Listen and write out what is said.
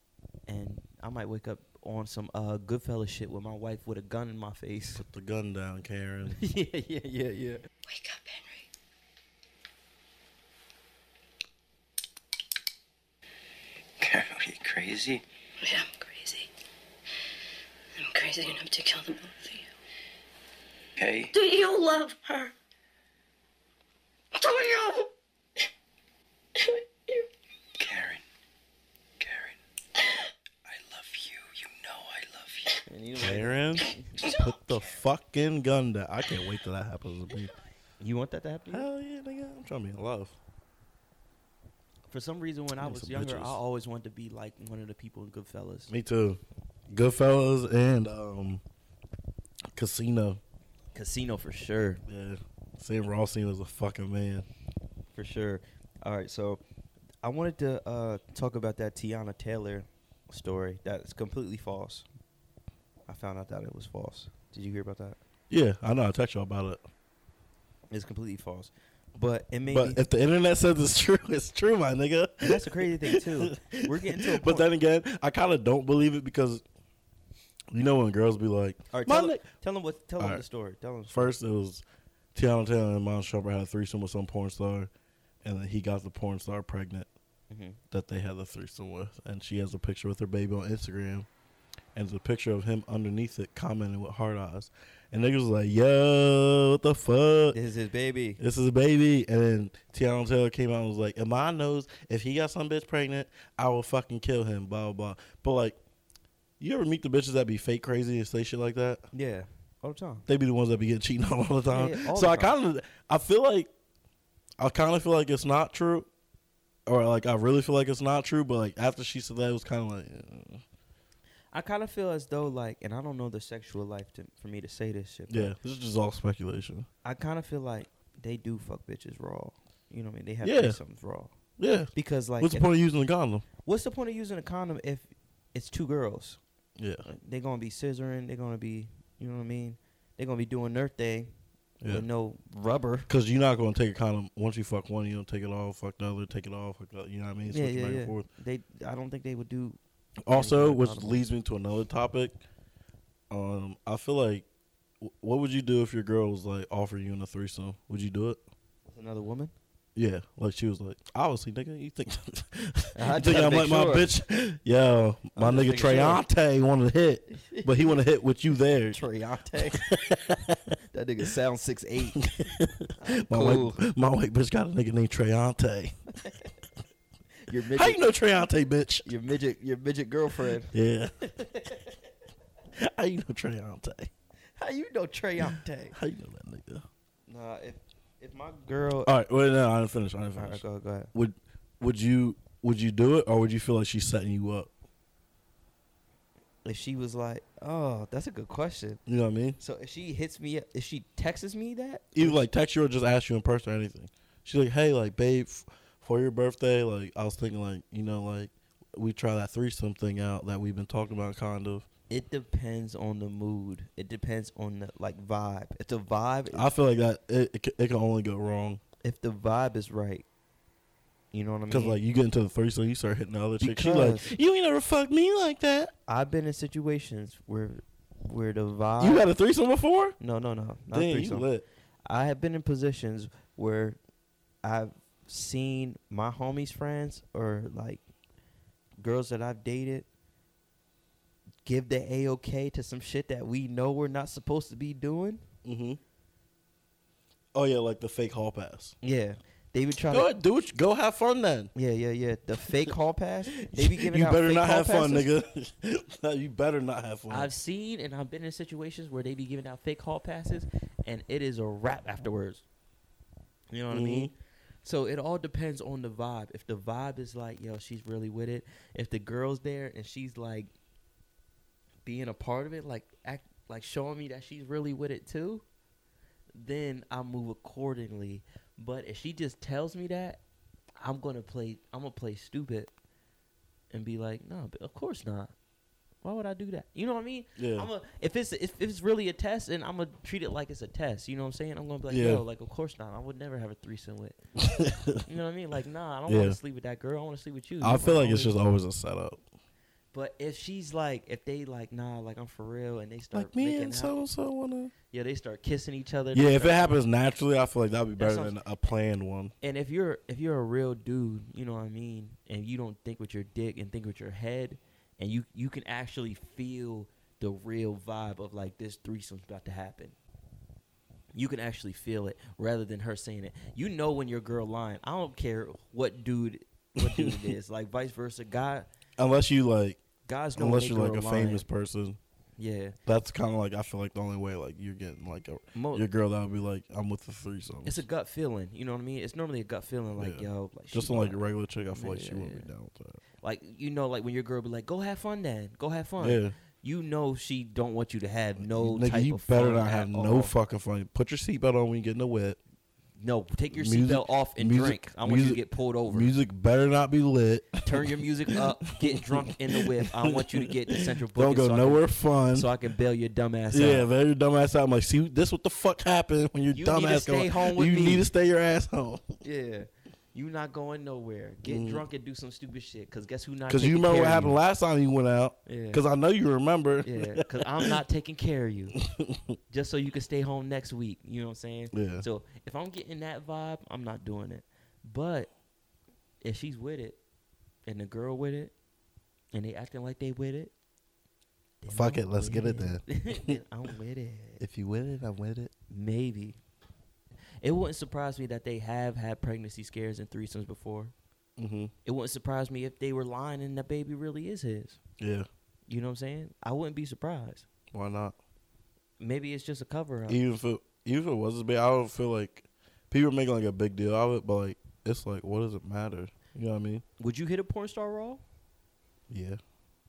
and i might wake up on some uh goodfella shit with my wife with a gun in my face put the gun down, Karen. yeah yeah yeah yeah Wake up, Henry. Carol, are you crazy? Yeah, I'm crazy. I'm crazy enough to kill them both of you. Okay. Do you love her? Do you? Karen. Karen. I love you. You know I love you. and you, know, like, Karen, put the fucking gun down. I can't wait till that happens to me. you want that to happen to you? Hell yeah, nigga. I'm trying to be in love. for some reason when i Need was some younger i bitches. always wanted to be like one of the people in goodfellas Me too. Goodfellas and um, Casino. casino for sure Yeah. Sam Rothstein was a fucking man. for sure. All right, so I wanted to uh, talk about that Tiana Taylor story. That's completely false. I found out that it was false. Did you hear about that? Yeah, I know. I text y'all about it. It's completely false. But it made me, But if the internet says it's true, it's true, my nigga. and that's the crazy thing too. We're getting to a But point- then again, I kind of don't believe it because you know when girls be like, All right, my tell, ni- tell them what. Tell All them the right. story. Tell them. First, it was Tiana Taylor and Mom Shumpert had a threesome with some porn star, and then he got the porn star pregnant Mhm. that they had the threesome with, and she has a picture with her baby on Instagram, and there's a picture of him underneath it commenting with hard eyes, and niggas was like, "Yo, what the fuck? This is his baby. This is a baby." And then Tiana Taylor came out and was like, "If mine knows if he got some bitch pregnant, I will fucking kill him." Blah blah. blah. But like, you ever meet the bitches that be fake crazy and say shit like that? Yeah, all the time. they be the ones that be getting cheated on all the time. Yeah, all so the I time. kind of, I feel like, I kind of feel like it's not true, or like I really feel like it's not true. But like after she said that, it was kind of like, uh, I kind of feel as though like, and I don't know the sexual life to, for me to say this shit. but yeah, this is just all speculation. I kind of feel like they do fuck bitches raw. You know what I mean? They have Yeah. threesomes raw Yeah, because like, what's the if- point of using a condom? what's the point of using a condom if it's two girls? Yeah, They're gonna be scissoring. They're gonna be, you know what I mean? They're gonna be doing their thing yeah. with no rubber. Because you're not gonna take a condom once you fuck one, you don't take it off, fuck the other, take it off, fuck the other, you know what I mean? Yeah, Switch yeah, back yeah. and forth. They, I don't think they would do. Also, Yeah, which condom. leads me to another topic. Um, I feel like, wh- what would you do if your girl was like offering you in a threesome? Would you do it? with Another woman? Yeah, like she was like, obviously, nigga, you think I you think gotta I'm like make sure. my bitch? Yo, my I'm just nigga making sure. Treyante wanted to hit, but he want to hit with you there. Triante. that nigga sounds six eight. My white, my white bitch got a nigga named Treyante. Your How you midget, know Treyante, bitch? your midget, your midget girlfriend. Yeah. How you know Treyante? How you know Triante? How you know that nigga? Nah, if if my girl, All right, wait, no, I didn't finish. I didn't Oh, All right, finish. go, go ahead. Would would you would you do it, or would you feel like she's setting you up? If she was like, oh, that's a good question. You know what I mean? So if she hits me, up, if she texts me that, either like text you or just ask you in person or anything. She's like, hey, like, babe, f- for your birthday, like, I was thinking, like, you know, like, we try that threesome thing out that we've been talking about, kind of. it depends on the mood. It depends on the like vibe. If the vibe, I feel like that it it, c- it can only go wrong if the vibe is right, you know what I mean. because like you get into the threesome, you start hitting the other chick. She Mm-hmm. Because- like, you ain't never fucked me like that. I've been in situations where where the vibe. you had a threesome before? no, no, no, not Damn, you threesome. lit. I have been in positions where I've seen my homies' friends or like girls that I've dated give the A OK to some shit that we know we're not supposed to be doing. Mm-hmm. Oh yeah, like the fake hall pass. Yeah. They be trying Go to. ahead, do it. Go have fun then. Yeah, yeah, yeah. The fake hall pass. They be giving you out better fake not hall have fun, passes. nigga. no, you better not have fun. I've seen and I've been in situations where they be giving out fake hall passes and it is a wrap afterwards. You know what Mhm. I mean? So it all depends on the vibe. If the vibe is like, yo, she's really with it. If the girl's there and she's like being a part of it, like act like showing me that she's really with it too, then I move accordingly. But if she just tells me that, I'm gonna play I'm gonna play stupid and be like, no, but of course not. Why would I do that? You know what I mean? Yeah. I'm a, if it's if, if it's really a test, and I'm gonna treat it like it's a test. You know what I'm saying? I'm gonna be like, Yeah. yo, like of course not. I would never have a threesome with. you know what I mean? Like, nah, I don't want Yeah. to sleep with that girl. I want to sleep with you. I feel like it's always- just always a setup. But if she's like, if they like, nah, like I'm for real, and they start Like me making and out- so and so wanna. yeah, they start kissing each other. they Yeah, if start- it happens naturally, I feel like that'd be That better sounds- than a planned one. And if you're if you're a real dude, you know what I mean, and you don't think with your dick and think with your head, and you you can actually feel the real vibe of like this threesome's about to happen. You can actually feel it rather than her saying it. You know when your girl lying. I don't care what dude what dude it is. Like vice versa, guy Unless you like, guys know unless when you're they like a girl lying. famous person, Yeah, that's kind of like I feel like the only way like you're getting like a Mo- your girl that would be like I'm with the threesome. it's a gut feeling. You know what I mean? It's normally a gut feeling. Like Yeah. yo, like just she on like lying. a regular chick. I feel like Yeah, she yeah, wouldn't yeah. be down with that. like you know, like when your girl be like, "Go have fun, then. Go have fun." Yeah, you know she don't want you to have no nigga, type you of better fun not at have no all. fucking fun. Put your seatbelt on when you get in the wet. No, take your Music- seatbelt off and music- drink. I want you music- to get pulled over. Music better not be lit. Turn your music up. Get drunk in the whip. I want you to get to Central Don't Booking. go so I can- nowhere fun. so I can bail your dumb ass yeah, out. better your dumb ass out. I'm like, see, this what the fuck happened when your You dumb need to ass stay go- home with You me. need to stay your ass home. Yeah. You not going nowhere. Get drunk and do some stupid shit. Cause guess who not? Because Mm. you taking remember care what of happened you? last time you went out. Yeah. Because I know you remember. Yeah, because I'm not taking care of you. Just so you can stay home next week. You know what I'm saying? Yeah. So if I'm getting that vibe, I'm not doing it. But if she's with it and the girl with it and they acting like they with it, then Fuck I'm it, let's get it with Then I'm with it. If you with it, I'm with it. Maybe. It wouldn't surprise me that they have had pregnancy scares and threesomes before. Mm-hmm. It wouldn't surprise me if they were lying and the baby really is his. Yeah. You know what I'm saying? I wouldn't be surprised. Why not? Maybe it's just a cover up. Even if it, even if it was a big, I don't feel like people are making like a big deal of it, but like it's like, what does it matter? You know what I mean? Would you hit a porn star raw? Yeah.